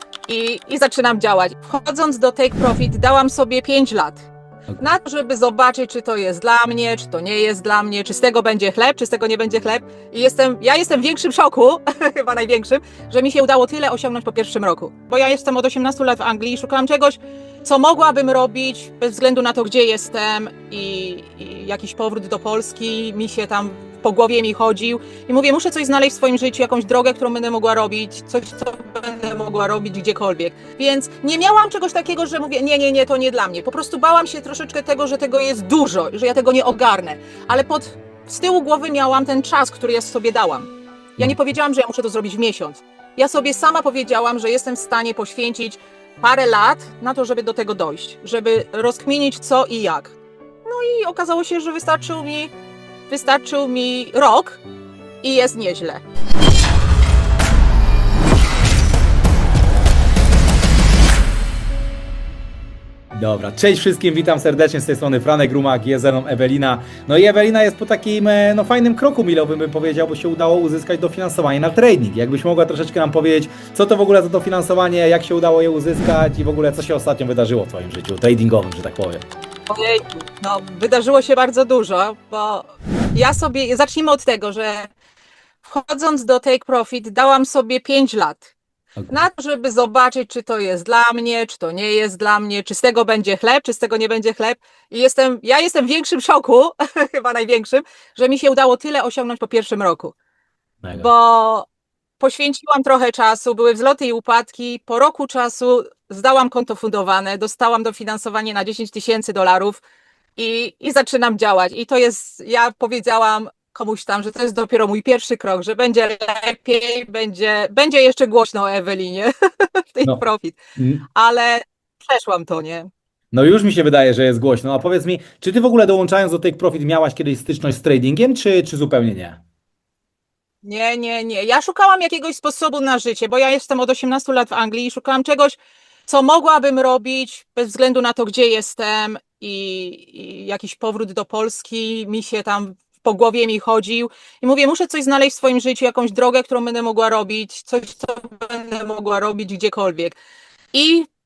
i, i zaczynam działać. Wchodząc do Take Profit dałam sobie 5 lat. Na to, żeby zobaczyć, czy to jest dla mnie, czy to nie jest dla mnie, czy z tego będzie chleb, czy z tego nie będzie chleb. I jestem, ja jestem w większym szoku, chyba największym, że mi się udało tyle osiągnąć po pierwszym roku. Bo ja jestem od 18 lat w Anglii i szukałam czegoś, co mogłabym robić bez względu na to, gdzie jestem i, i jakiś powrót do Polski mi się tam po głowie mi chodził. I mówię, muszę coś znaleźć w swoim życiu, jakąś drogę, którą będę mogła robić, coś, co będę mogła robić gdziekolwiek. Więc nie miałam czegoś takiego, że mówię, nie, nie, nie, to nie dla mnie. Po prostu bałam się troszeczkę tego, że tego jest dużo, że ja tego nie ogarnę. Ale pod, z tyłu głowy miałam ten czas, który ja sobie dałam. Ja nie powiedziałam, że ja muszę to zrobić w miesiąc. Ja sobie sama powiedziałam, że jestem w stanie poświęcić parę lat na to, żeby do tego dojść, żeby rozkminić co i jak. No i okazało się, że wystarczył mi, wystarczył mi rok i jest nieźle. Dobra, cześć wszystkim, witam serdecznie z tej strony Franek Rumak, jest ze mną Ewelina. No i Ewelina jest po takim e, no, fajnym kroku milowym, bym powiedział, bo się udało uzyskać dofinansowanie na trading. Jakbyś mogła troszeczkę nam powiedzieć, co to w ogóle za dofinansowanie, jak się udało je uzyskać i w ogóle co się ostatnio wydarzyło w Twoim życiu tradingowym, że tak powiem. Ojejku, no wydarzyło się bardzo dużo, bo ja sobie, zacznijmy od tego, że wchodząc do Take Profit dałam sobie 5 lat na to, żeby zobaczyć, czy to jest dla mnie, czy to nie jest dla mnie, czy z tego będzie chleb, czy z tego nie będzie chleb. I jestem, ja jestem w większym szoku, chyba największym, że mi się udało tyle osiągnąć po pierwszym roku, Mega. bo poświęciłam trochę czasu, były wzloty i upadki. Po roku czasu zdałam konto fundowane, dostałam dofinansowanie na 10 tysięcy dolarów i, i zaczynam działać. I to jest, ja powiedziałam komuś tam, że to jest dopiero mój pierwszy krok, że będzie lepiej, będzie, będzie jeszcze głośno o Ewelinie w tej No. profit, Mm, ale przeszłam to, nie? No już mi się wydaje, że jest głośno, a powiedz mi, czy Ty w ogóle dołączając do Take Profit miałaś kiedyś styczność z tradingiem, czy, czy zupełnie nie? Nie, nie, nie. Ja szukałam jakiegoś sposobu na życie, bo ja jestem od 18 lat w Anglii i szukałam czegoś, co mogłabym robić bez względu na to, gdzie jestem i, i jakiś powrót do Polski mi się tam po głowie mi chodził. I mówię, muszę coś znaleźć w swoim życiu, jakąś drogę, którą będę mogła robić, coś, co będę mogła robić gdziekolwiek. I